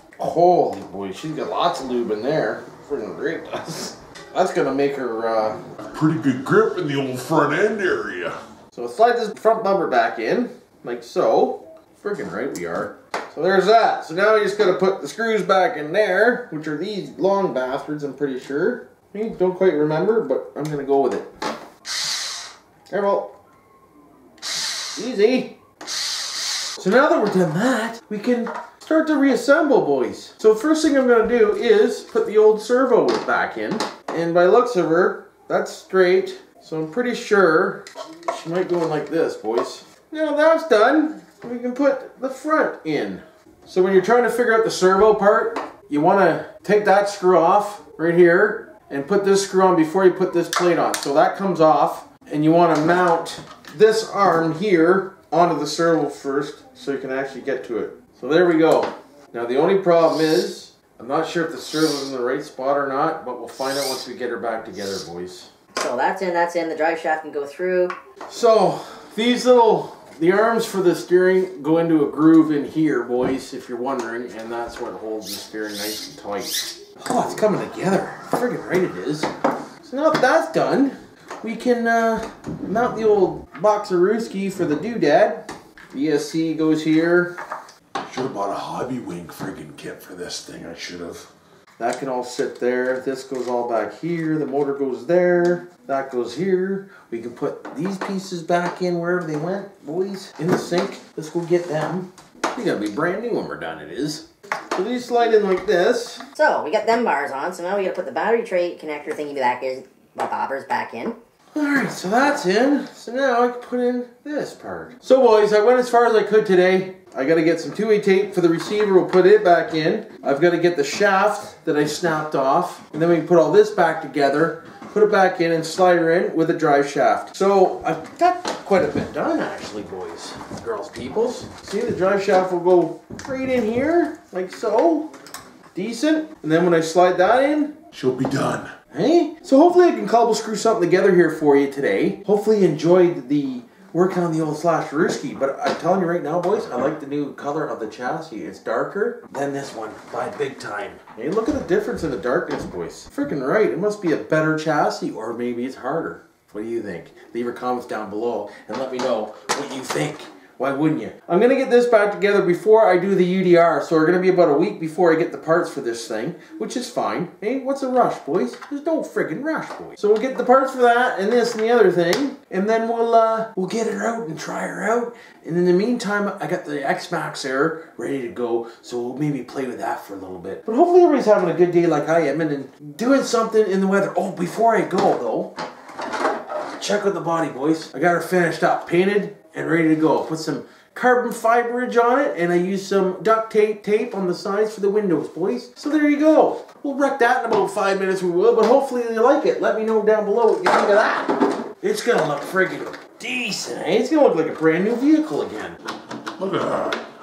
Holy boy, she's got lots of lube in there. Freaking great does. That's gonna make her, uh... Pretty good grip in the old front end area. So slide this front bumper back in, like so. Freaking right we are. So there's that. So now we just gotta put the screws back in there, which are these long bastards, I'm pretty sure. I don't quite remember, but I'm gonna go with it. Careful. Easy. So now that we're done that, we can start to reassemble, boys. So first thing I'm gonna do is put the old servo back in. And by looks of her, that's straight. So I'm pretty sure she might go in like this, boys. Now that's done, we can put the front in. So when you're trying to figure out the servo part, you wanna take that screw off right here and put this screw on before you put this plate on. So that comes off and you wanna mount this arm here onto the servo first so you can actually get to it. So there we go. Now the only problem is, I'm not sure if the servo's in the right spot or not, but we'll find out once we get her back together, boys. So that's in, that's in. The drive shaft can go through. So these little the arms for the steering go into a groove in here, boys, if you're wondering, and that's what holds the steering nice and tight. Oh, it's coming together. Friggin' right it is. So now that that's done, we can uh, mount the old Boxerooski for the doodad. ESC goes here. Should have bought a Hobbywing friggin' kit for this thing. I should have. That can all sit there. This goes all back here. The motor goes there. That goes here. We can put these pieces back in wherever they went, boys. In the sink. Let's go get them. They're gonna be brand new when we're done, it is. So these slide in like this. So we got them bars on. So now we gotta put the battery tray connector thingy back in, My bobbers back in. Alright, so that's in. So now I can put in this part. So boys, I went as far as I could today. I gotta get some two-way tape for the receiver, we'll put it back in. I've gotta get the shaft that I snapped off. And then we can put all this back together, put it back in and slide her in with a drive shaft. So I've got quite a bit done actually, boys, girls, peoples. See the drive shaft will go right in here, like so. Decent. And then when I slide that in, She'll be done. Hey, so hopefully I can cobble screw something together here for you today. Hopefully you enjoyed the working on the old slash Ruski, but I'm telling you right now, boys, I like the new color of the chassis. It's darker than this one by big time. Hey, look at the difference in the darkness, boys. Freaking right, it must be a better chassis, or maybe it's harder. What do you think? Leave your comments down below and let me know what you think. Why wouldn't you? I'm gonna get this back together before I do the UDR, so we're gonna be about a week before I get the parts for this thing, which is fine. Hey, what's a rush, boys? There's no friggin' rush, boys. So we'll get the parts for that and this and the other thing, and then we'll uh we'll get her out and try her out. And in the meantime, I got the X Maxx there ready to go, so we'll maybe play with that for a little bit. But hopefully everybody's having a good day like I am and doing something in the weather. Oh, before I go though, check out the body, boys. I got her finished up, painted and ready to go. Put some carbon fiberage on it, and I used some duct tape tape on the sides for the windows, boys. So there you go. We'll wreck that in about five minutes, we will, but hopefully you like it. Let me know down below what you think of that. It's gonna look friggin' decent, eh? It's gonna look like a brand new vehicle again. Look at that.